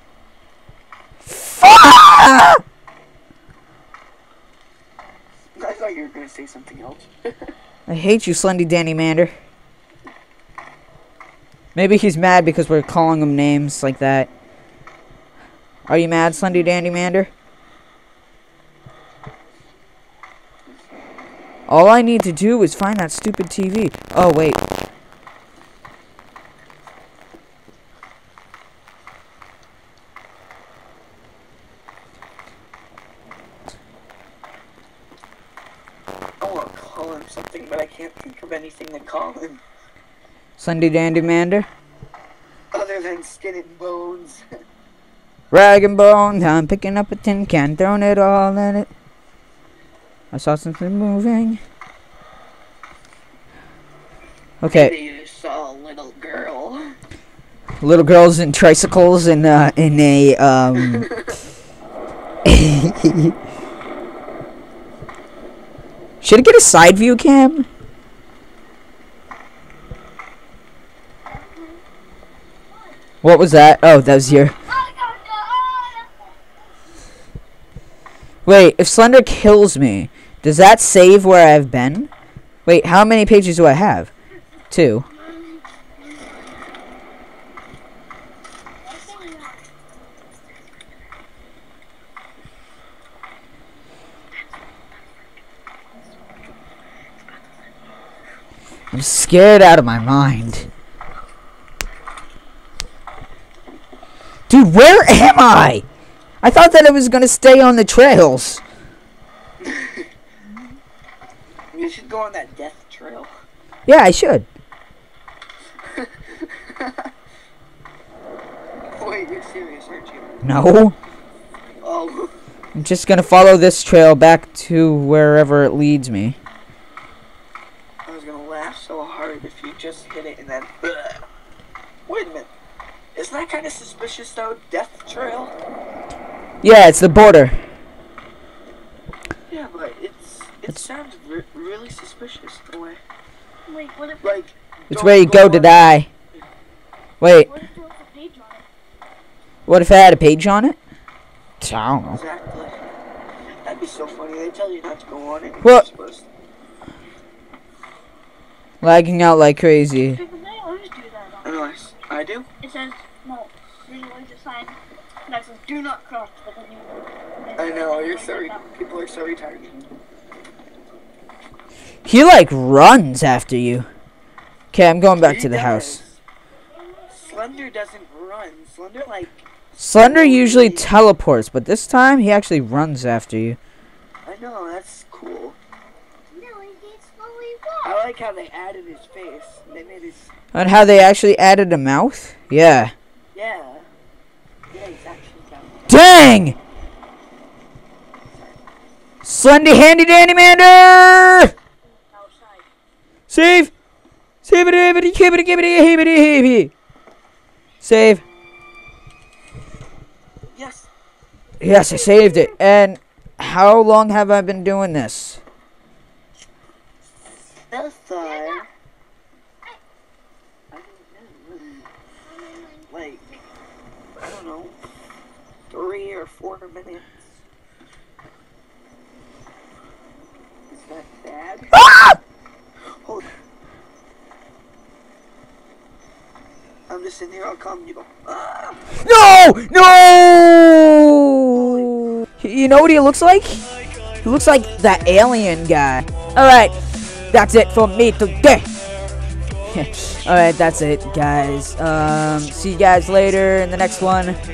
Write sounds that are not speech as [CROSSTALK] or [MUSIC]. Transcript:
I thought you were to say something else. [LAUGHS] I hate you, Slendy Danny Mander. Maybe he's mad because we're calling him names like that. Are you mad, Slendy Dandy Mander? All I need to do is find that stupid TV. Oh, wait. I want to call him something, but I can't think of anything to call him Sunday Dandy Mander. other than skin and bones. [LAUGHS] Rag and bone, I'm picking up a tin can, throwing it all in it. I saw something moving. Okay, Maybe you saw a little girl. little girls in tricycles in uh, in a um. [LAUGHS] Should I get a side view cam? What was that? Oh, that was your. Wait, if Slender kills me, does that save where I've been? Wait, how many pages do I have? Two. I'm scared out of my mind. Dude, where am I? I thought that I was gonna stay on the trails. You should go on that death trail. Yeah, I should. [LAUGHS] Wait, you're serious, aren't you? No. Oh. I'm just gonna follow this trail back to wherever it leads me. I was gonna laugh so hard if you just hit it and then. [LAUGHS] Wait a minute. Isn't that kind of suspicious though? Death trail? Yeah, it's the border. Yeah, but it's it sounds re- really suspicious in a way. Wait, what if, Like It's where you go to die. Wait, what if there was a page on it? what if it had a page on it? I don't know. Exactly. That'd be so funny. They tell you not to go on it. and Well- you're supposed. Lagging out like crazy. Because they always do that Unless I do. It says, no, there's always a sign that says, do not cross, but then you... I know. You're so. Re- people are so retarded. He like runs after you. Okay, I'm going back He to the does. house. Slender doesn't run. Slender like. Slender usually teleports, but this time he actually runs after you. I know. That's cool. No, he slowly I like how they added his face. They made his. And how they actually added a mouth? Yeah. Yeah. Yeah, he's actually down. Dang! Slendy handy dandy mander! Outside. Save! Save it, hibbity, hibbity, hibbity, hibbity, hibbity. Save. Yes. Yes, I saved it. And how long have I been doing this? That's fine. I don't know. Like, I don't know, three or four minutes. Is that bad? Ah! Hold on. I'm in here, you. Ah! No! No! You know what he looks like? He looks like that alien guy. Alright, that's it for me today. [LAUGHS] Alright, that's it, guys. Um, see you guys later in the next one.